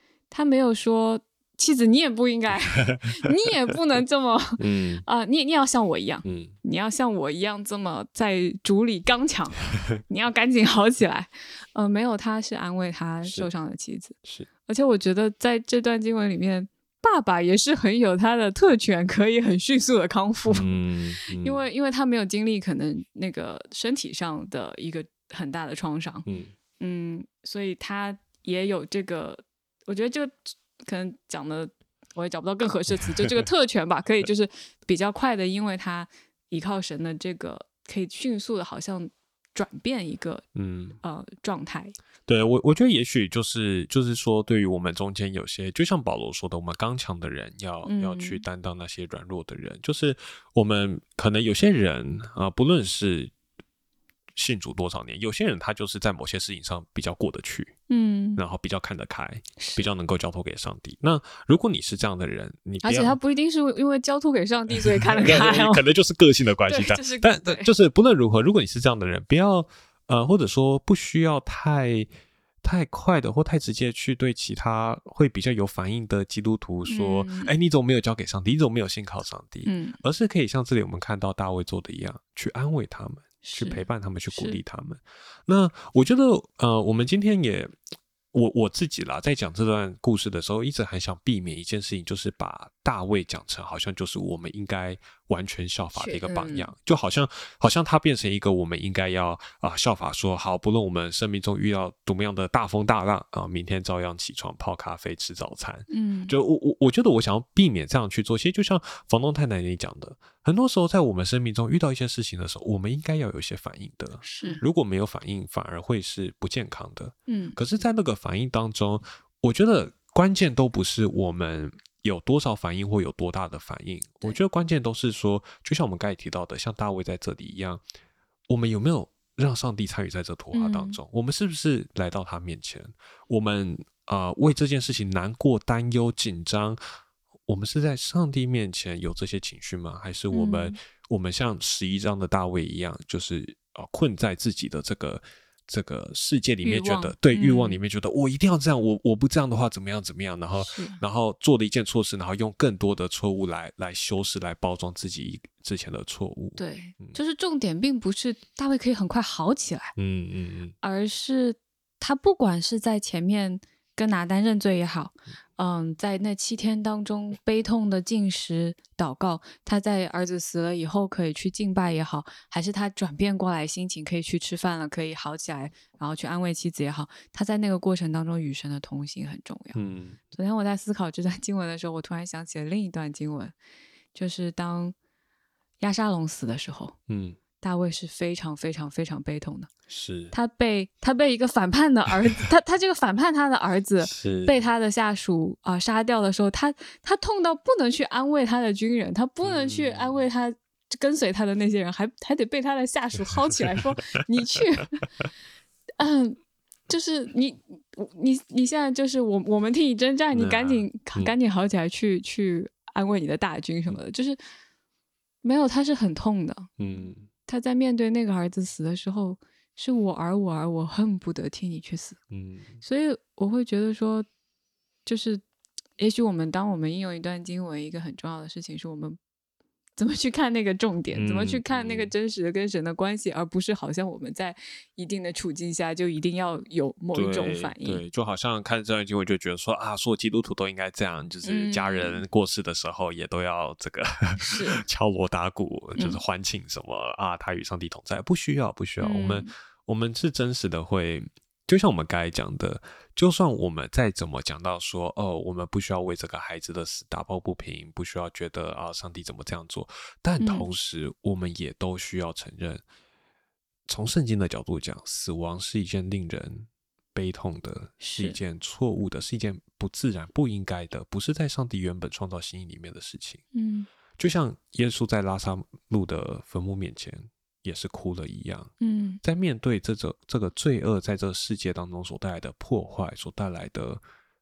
他没有说妻子你也不 应该，你也不能这么嗯啊、你你也要像我一样，嗯你要像我一样这么在主里 刚强，你要赶紧好起来。呃，没有，他是安慰他是受伤的妻子，是，而且我觉得在这段经文里面，爸爸也是很有他的特权，可以很迅速的康复。嗯，因为因为他没有经历可能那个身体上的一个很大的创伤，嗯嗯，所以他也有这个，我觉得这个可能讲的我也找不到更合适的词，就这个特权吧，可以就是比较快的，因为他依靠神的这个，可以迅速的好像转变一个嗯。呃状态，对我，我觉得也许就是就是说，对于我们中间有些，就像保罗说的，我们刚强的人要、要去嗯担当那些软弱的人，就是我们可能有些人啊、不论是信主多少年，有些人他就是在某些事情上比较过得去，嗯，然后比较看得开，是比较能够交托给上帝。那如果你是这样的人，你不而且要他不一定是因为交托给上帝所以 看得开那哦可，能就是个性的关系，对但 就是但对就是不论如何，如果你是这样的人，不要呃，或者说不需要太太快的或太直接去对其他会比较有反应的基督徒说嗯，哎、你怎么没有交给上帝？你怎么没有信靠上帝？嗯，而是可以像这里我们看到大卫做的一样，去安慰他们，去是陪伴他们，去鼓是励他们。那我觉得，呃，我们今天也，我我自己啦，在讲这段故事的时候，一直很想避免一件事情，就是把大卫讲成好像就是我们应该完全效法的一个榜嗯样，就好像好像他变成一个我们应该要啊、效法说好，不论我们生命中遇到怎么样的大风大浪啊、明天照样起床泡咖啡吃早餐，嗯，就我我我觉得我想要避免这样去做。其实就像房东太奶你讲的，很多时候在我们生命中遇到一些事情的时候，我们应该要有一些反应的。是，如果没有反应，反而会是不健康的。嗯，可是，在那个反应当中，我觉得关键都不是我们有多少反应或有多大的反应，我觉得关键都是说，就像我们刚才提到的，像大卫在这里一样，我们有没有让上帝参与在这图画当嗯中？我们是不是来到他面前？我们啊、呃为这件事情难过、担忧、紧张。我们是在上帝面前有这些情绪吗？还是我们、嗯我们像十一章的大卫一样，就是啊、呃困在自己的这个这个世界里面，欲觉望得对欲望嗯里面觉得我一定要这样，我我不这样的话怎么样怎么样，然后是然后做了一件错事，然后用更多的错误来来修饰来包装自己之前的错误。，对嗯，就是重点并不是大卫可以很快好起来。嗯嗯嗯，而是他不管是在前面跟拿单认罪也好，嗯，在那七天当中悲痛的进食祷告，他在儿子死了以后可以去敬拜也好，还是他转变过来心情可以去吃饭了，可以好起来，然后去安慰妻子也好，他在那个过程当中与神的同行很重要。嗯昨天我在思考这段经文的时候，我突然想起了另一段经文，就是当亚沙龙死的时候，嗯，大卫是非常非常非常悲痛的。是他被他被一个反叛的儿子， 他他这个反叛他的儿子是被他的下属啊、杀掉的时候，他他痛到不能去安慰他的军人，他不能去安嗯慰他跟随他的那些人，还还得被他的下属薅起来 说你去， 嗯，就是你你你现在就是我我们替你征战，你赶紧嗯赶紧好起来去去安慰你的大军什么的，就是没有他是很痛的，嗯他在面对那个儿子死的时候，是我儿我儿，我恨不得替你去死。嗯所以我会觉得说，就是也许我们当我们应用一段经文，一个很重要的事情是我们怎么去看那个重点，怎么去嗯看那个嗯真实的跟神的关系，而不是好像我们在一定的处境下就一定要有某一种对反应。对，就好像看这段经文就觉得说啊，所有基督徒都应该这样，就是家人过世的时候也都要这个嗯是 敲锣打鼓，就是嗯欢庆什么、啊，他与上帝同在，不需要，不需要，我们嗯我们是真实的会。就像我们刚才讲的，就算我们再怎么讲到说，哦，我们不需要为这个孩子的死打抱不平，不需要觉得啊，上帝怎么这样做，但嗯同时，我们也都需要承认，从圣经的角度讲，死亡是一件令人悲痛的，是一是件错误的，是一件不自然、不应该的，不是在上帝原本创造心意里面的事情。嗯就像耶稣在拉萨路的坟墓面前也是哭了一样。嗯在面对这种这个罪恶在这个世界当中所带来的破坏，所带来的